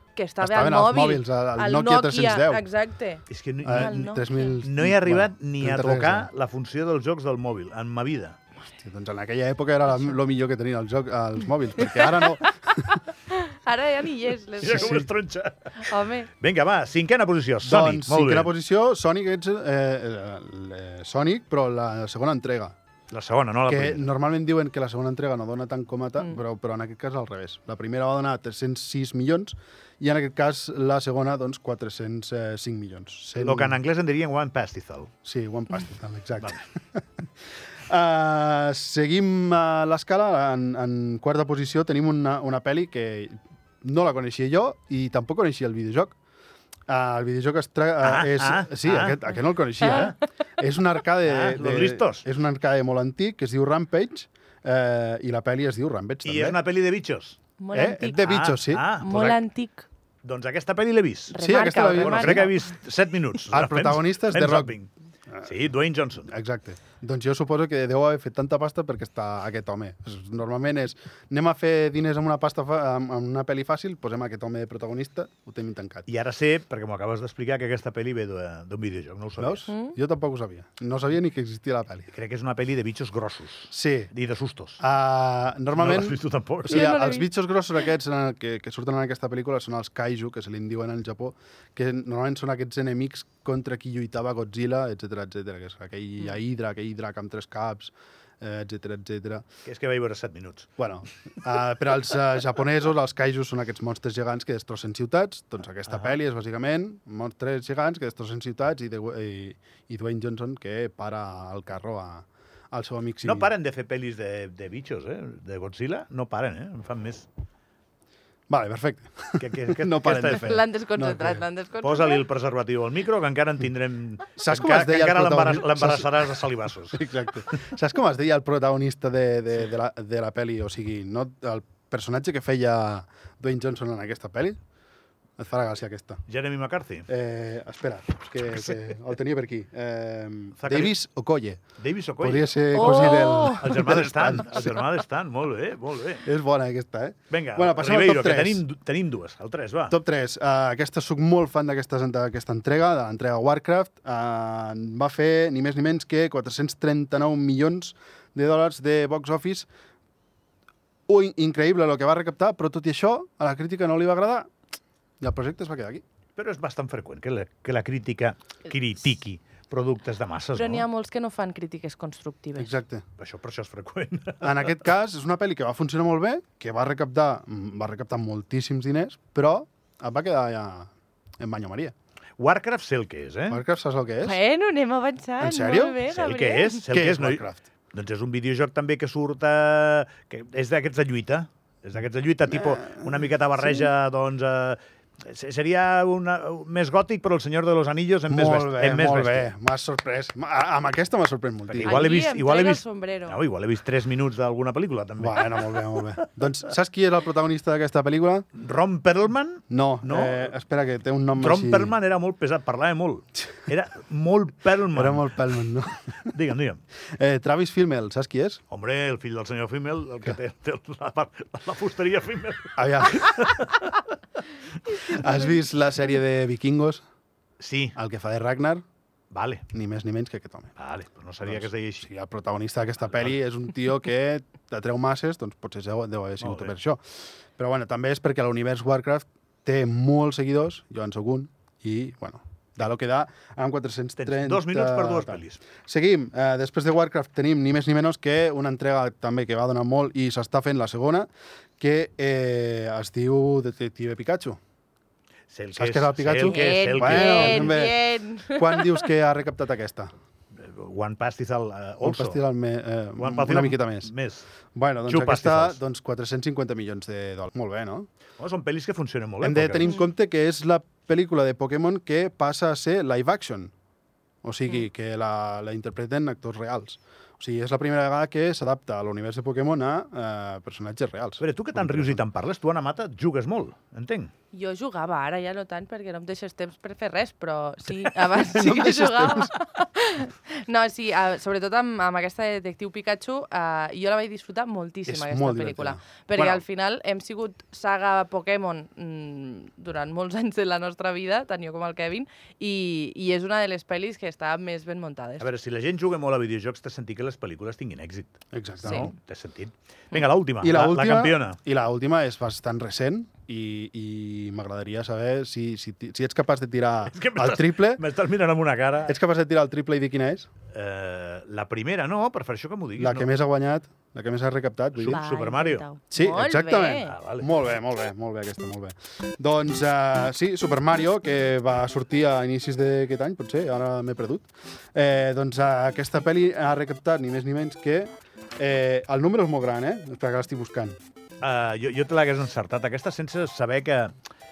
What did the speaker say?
que estava Estaven al als mòbil. mòbils, al- al Nokia 310. Exacte. És que no, Eh, el Nokia. 3.000... no he arribat bueno, ni a 33, tocar la funció dels jocs del mòbil en ma vida. eh? Doncs en aquella època era el millor que tenien els, joc, els mòbils, perquè ara no. Doncs Ara ja ni hi és, Mira l'Snake. com es tronxa. Home, Vinga, va, cinquena posició. Sonic, doncs, molt bé. cinquena posició, Sonic, ets, eh, eh, Sonic, però la segona entrega. La segona, no la que primera. normalment diuen que la segona entrega no dona tant com a tal, Mm. mm. però, però en aquest cas al revés. La primera va donar 306 milions i en aquest cas la segona, doncs, 405 milions. Cent- Lo que en anglès en dirien one pastizal. Sí, one Mm. pastel, exacte. uh, seguim a l'escala. En, en quarta posició tenim una, una pel·li que no la coneixia jo i tampoc coneixia el videojoc. Uh, el videojoc es tra... eh, Ah, és... ah, sí, ah. aquest, aquest no el coneixia, eh? És un arcade... Ah, los listos. És un arcade molt antic que es diu Rampage eh, i la pel·li es diu Rampage, I també. és una pel·li de bitxos. molt Eh? antic. De bitxos, sí. Ah, ah, Molt doncs, antic. doncs aquesta pel·li l'he vist. Sí, aquesta Remarca-ho, la vi- Bueno, Mario. crec que he vist 7 minuts. El protagonista és Fent The Rock. zapping. Sí, Dwayne Johnson. Exacte. Doncs jo suposo que deu haver fet tanta pasta perquè està aquest home. És- Normalment és, anem a fer diners amb una, pasta fa, amb amb una pel·li fàcil, posem aquest home de protagonista, ho tenim tancat. I ara sé, perquè m'ho acabes d'explicar, que aquesta pel·li ve de- d'un videojoc, no ho sabia. Veus? Mm? Jo tampoc ho sabia. No sabia ni que existia la pel·li. Crec que és una pel·li de bitxos grossos Sí. i de sustos. Uh, No normalment... l'has vist tu tampoc. O sigui, Jo no l'he els vist. bitxos grossos aquests eh, que, que surten en aquesta pel·lícula són els kaiju, que se li en diuen al Japó, que normalment són aquests enemics contra qui lluitava Godzilla, etc etc que és aquell mm. hidra, aquell drac amb tres caps, etc etc. Que és que vaig veure 7 minuts. Bueno, uh, per als uh, japonesos, els kaijus són aquests monstres gegants que destrossen ciutats. Doncs aquesta Ahà. pel·li és, bàsicament, monstres gegants que destrossen ciutats i, de, i, i Dwayne Johnson que para el carro a, al seu amic Sí. Simi. No paren de fer pel·lis de, de bitxos, eh? De Godzilla, no paren, eh? En fan més. Vale, perfecte. Que, que, que, No paren Què de estàs fent? L'han desconcentrat, No, l'han desconcentrat. Posa-li el preservatiu al micro, que encara en tindrem... Saps com encara, es deia que el encara l'embaràs- protagonista? l'embarassaràs a salivassos. Exacte. Saps com es deia el protagonista de, de, de, la, de la pel·li? O sigui, no, el personatge que feia Dwayne Johnson en aquesta pel·li? Et farà gràcia aquesta. Jeremy McCarthy. Eh, espera, que, que el tenia per aquí. Eh, Zachary- Davis Okoye. Davis Okoye. Podria ser Oh! cosí del... El germà del d'Estan. Stan. El germà d'Estan. Molt bé, molt bé. És bona aquesta, eh? Vinga, Bueno, passem al Ribeiro, top que tres. tenim, tenim dues. El 3, va. Top 3. Uh, aquesta, soc molt fan d'aquesta d'aquesta entrega, de l'entrega Warcraft. Uh, va fer ni més ni menys que 439 milions de dòlars de box office. Ui, increïble el que va recaptar, però tot i això, a la crítica no li va agradar i el projecte es va quedar aquí. Però és bastant freqüent que la, que la crítica critiqui productes de masses, Però n'hi ha no? molts que no fan crítiques constructives. Exacte. Això, per això és freqüent. En aquest cas, és una pel·li que va funcionar molt bé, que va recaptar, mm, va recaptar moltíssims diners, però et va quedar ja en banyo Maria. Warcraft sé el que és, eh? Warcraft, saps el que és? Bueno, anem avançant. En sèrio? Molt bé, Sé el que Gabriel. és, sé el que és, no, hi- Warcraft? Doncs és un videojoc també que surt a... que és d'aquests de lluita. És d'aquests de Eh, lluita, tipus una miqueta barreja, doncs... Eh, se- seria una, més gòtic, però el Senyor de los Anillos en més molt bèstia. bé, en més molt bé. bèstia. M'ha sorprès. M- a- Amb aquesta m'ha sorprès Perquè moltíssim. igual- igual he Aquí vist, em igual he trec el vist, sombrero. no, igual he vist 3 minuts d'alguna pel·lícula, també. Va. Bueno, molt bé, molt bé. doncs saps qui era el protagonista d'aquesta pel·lícula? Ron Perlman? No, No? Eh, espera que té un nom Ron així. Perlman era molt pesat, parlava molt. Era molt Perlman. Era molt Perlman, no? Digue'm, digue'm. Eh, Travis Fimmel, saps qui és? Hombre, el fill del senyor Fimmel, el que té, té la, la fusteria Fimmel. Aviam. Has vist la sèrie de Vikingos? Sí, El que fa de Ragnar? vale, Ni més ni menys que aquest home. vale, però no sabia Doncs, que es deia O així. sigui, el protagonista d'aquesta pel·li és un tio que t'atreu masses, doncs potser deu, deu haver sigut Molt bé. per això. Però bueno, també és perquè l'univers Warcraft té molts seguidors, jo en soc un, i bueno, de lo que da amb 430... Tens dos minuts per dues tal. pel·lis. Seguim. Eh, després de Warcraft tenim ni més ni menys que una entrega també que va donar molt i s'està fent la segona, que eh, es diu Detective Pikachu. Sé el Saps què és el Pikachu? Sé el que és, sé el Bueno, que bien, també. bien. Quan dius que ha recaptat aquesta? és. One pastizal uh, Un also. pastil al me, eh, One pastizal una miqueta més. Més. Bueno, doncs Xupa aquesta, pastissos. doncs 450 milions de dòlars. Molt bé, no? Oh, són pel·lis que funcionen molt bé. Hem de perquè- tenir en compte que és la pel·lícula de Pokémon que passa a ser live action. O sigui, que la, la interpreten actors reals. O sigui, és la primera vegada que s'adapta a l'univers de Pokémon a eh, personatges reals. A veure, tu que tant rius i tant parles, tu, Ana Mata, jugues molt, entenc. Jo jugava, ara ja no tant, perquè no em deixes temps per fer res, però sí, abans sí No em que deixes jugava. No, sí, uh, sobretot amb, amb aquesta de Detectiu Pikachu, uh, jo la vaig disfrutar moltíssim, És aquesta molt pel·lícula. divertida. Perquè Bueno. al final hem sigut saga Pokémon mm, durant molts anys de la nostra vida, tant jo com el Kevin, i, i és una de les pel·lis que està més ben muntades. A veure, si la gent juga molt a videojocs, té sentit que les pel·lícules tinguin èxit. Exacte, Sí. Mm. no? Té sentit. Vinga, l'última, I Eh? la, la, la, última, campiona. I la última és bastant recent i, i m'agradaria saber si, si, ti- si ets capaç de tirar És que el triple. M'estàs mirant amb una cara. Ets capaç de tirar el triple i dir quina és? Eh, la primera no, per fer això que m'ho diguis. La que no. més ha guanyat, la que més ha recaptat. Vull dir. Super- Super Mario. intenta-ho. Sí, Molt exactament. Bé. Ah, vale. Molt bé, molt bé, molt bé aquesta, molt bé. Doncs uh, sí, Super Mario, que va sortir a inicis d'aquest any, potser, ara m'he perdut. Eh, doncs uh, aquesta pel·li ha recaptat ni més ni menys que... Eh, el número és molt gran, eh? Espera, que l'estic buscant. Eh, jo, jo te l'hagués encertat, aquesta, sense saber que...